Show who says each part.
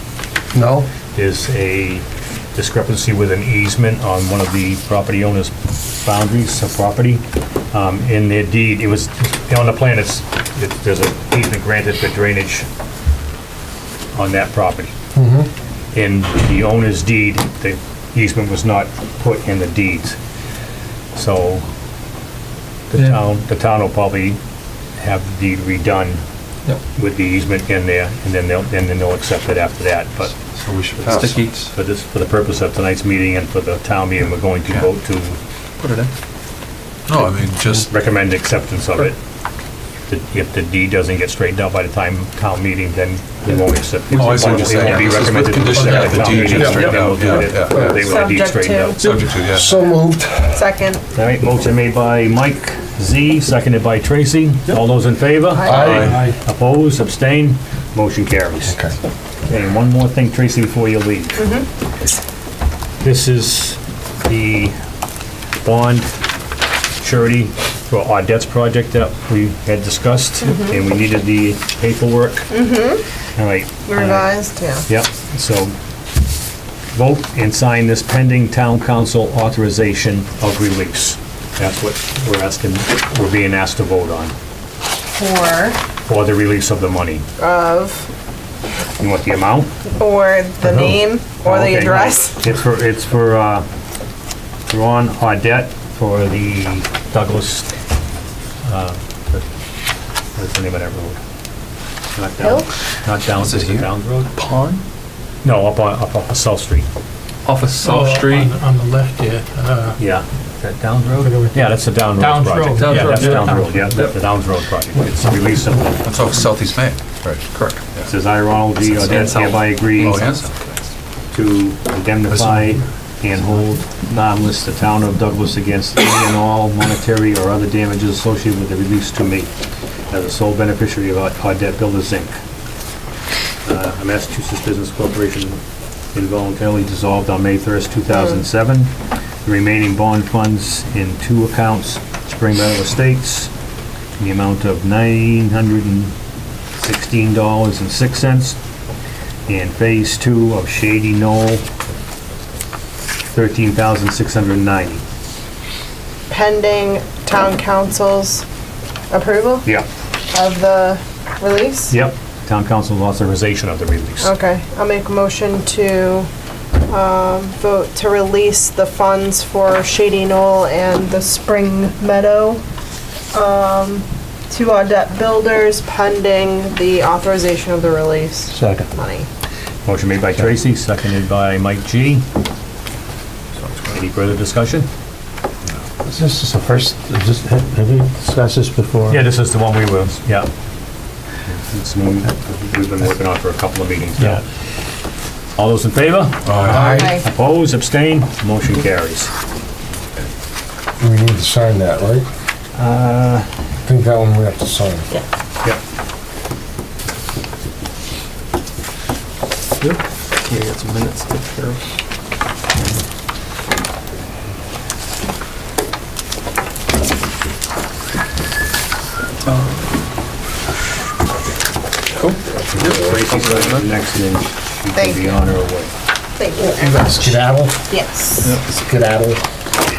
Speaker 1: No?
Speaker 2: There's a discrepancy with an easement on one of the property owner's boundaries of property. Um, In their deed, it was, on the plan, it's, it- there's an easement granted for drainage on that property. In the owner's deed, the easement was not put in the deeds. So the
Speaker 1: Yeah.
Speaker 2: town, the town will probably have the deed redone
Speaker 1: Yep.
Speaker 2: with the easement in there, and then they'll, and then they'll accept it after that, but
Speaker 3: So we should pass.
Speaker 4: Sticky.
Speaker 2: for this, for the purpose of tonight's meeting and for the town meeting, we're going to vote to
Speaker 4: Put it in.
Speaker 3: No, I mean, just,
Speaker 2: recommend acceptance of it. The- If the deed doesn't get straightened out by the time town meeting, then we won't accept. it.
Speaker 3: Oh, I see what you're saying.
Speaker 2: It won't be
Speaker 3: This is with
Speaker 2: recommended to
Speaker 3: condition
Speaker 2: accept
Speaker 3: that the
Speaker 2: at town
Speaker 3: deed
Speaker 2: meeting,
Speaker 3: gets
Speaker 2: then
Speaker 3: straightened
Speaker 2: we'll
Speaker 3: out,
Speaker 2: do
Speaker 3: yeah,
Speaker 2: it
Speaker 3: yeah.
Speaker 2: when They want the deed
Speaker 5: Subject
Speaker 2: straightened
Speaker 5: to-
Speaker 2: out.
Speaker 3: subject to, yeah.
Speaker 1: So moved.
Speaker 5: Second.
Speaker 2: All right, motion made by Mike Z, seconded by Tracy. All those in favor?
Speaker 3: Aye.
Speaker 2: Opposed, abstain, motion carries.
Speaker 1: Okay.
Speaker 2: Okay, and one more thing, Tracy, before you leave.
Speaker 3: Mm-hmm.
Speaker 2: This is the bond surety for our debts project that we had discussed,
Speaker 3: Mm-hmm.
Speaker 2: and we needed the paperwork. All right.
Speaker 5: Revised, yeah.
Speaker 2: Yep, so vote and sign this pending town council authorization of release. That's what we're asking, we're being asked to vote on,
Speaker 5: For,
Speaker 2: for the release of the money.
Speaker 5: of,
Speaker 2: You want the amount?
Speaker 5: or the name, or
Speaker 2: Okay,
Speaker 5: the
Speaker 2: no.
Speaker 5: address.
Speaker 2: It's for, it's for uh, Ron Audette for the Douglas, uh, what's the name of that road? Not down,
Speaker 5: Hill?
Speaker 2: not down, is
Speaker 3: it
Speaker 2: it
Speaker 3: here?
Speaker 2: down road?
Speaker 3: Pond?
Speaker 2: No, up on, up on South Street.
Speaker 4: Off of
Speaker 6: Oh,
Speaker 4: South Street.
Speaker 6: on- On the left, yeah. Uh,
Speaker 2: Yeah. Is that Downs Road? Yeah, that's the Down Road
Speaker 6: Downs
Speaker 2: project.
Speaker 6: Road.
Speaker 4: Downs
Speaker 2: Yeah,
Speaker 4: Road,
Speaker 2: that's
Speaker 4: yeah.
Speaker 2: Downs Road, yeah, that's the Downs Road project. It's a release of, it
Speaker 3: That's off Southeast Main. Right, correct. yeah.
Speaker 2: says I, Ronald D. Audette, hereby agree
Speaker 3: Oh, yes?
Speaker 2: to indemnify and hold harmless the town of Douglas against any and all monetary or other damages associated with the release to me as a sole beneficiary of Audette Builders Inc. Uh, A Massachusetts Business Corporation involuntarily dissolved on May 1st, 2007. The remaining bond funds in two accounts, Spring Meadow Estates, in the amount of $916.06 and Phase Two of Shady Knoll, thirteen thousand six hundred ninety.
Speaker 5: Pending town council's approval
Speaker 2: Yep.
Speaker 5: of the release?
Speaker 2: Yep, town council authorization of the release.
Speaker 5: Okay, I'll make a motion to, um, vote to release the funds for Shady Knoll and the Spring Meadow, um, to Audette Builders pending the authorization of the release
Speaker 2: Second.
Speaker 5: money.
Speaker 2: Motion made by Tracy, seconded by Mike G. Any further discussion?
Speaker 7: This is the first, is this- have have we discussed this before?
Speaker 2: Yeah, this is the one we will, yeah. It's the one we've been working on for a couple of meetings now. All those in favor?
Speaker 5: Aye.
Speaker 2: Opposed, abstained, motion carries.
Speaker 1: We need to sign that, right? Uh. I think that one we have to sign.
Speaker 2: Yep.
Speaker 4: Yeah, you got some minutes to take care of.
Speaker 2: Next, and then she
Speaker 5: Thank
Speaker 2: can be
Speaker 5: you.
Speaker 2: on her way.
Speaker 5: Thank you very much.
Speaker 1: Skedaddle,
Speaker 5: Yes.
Speaker 1: skedaddle.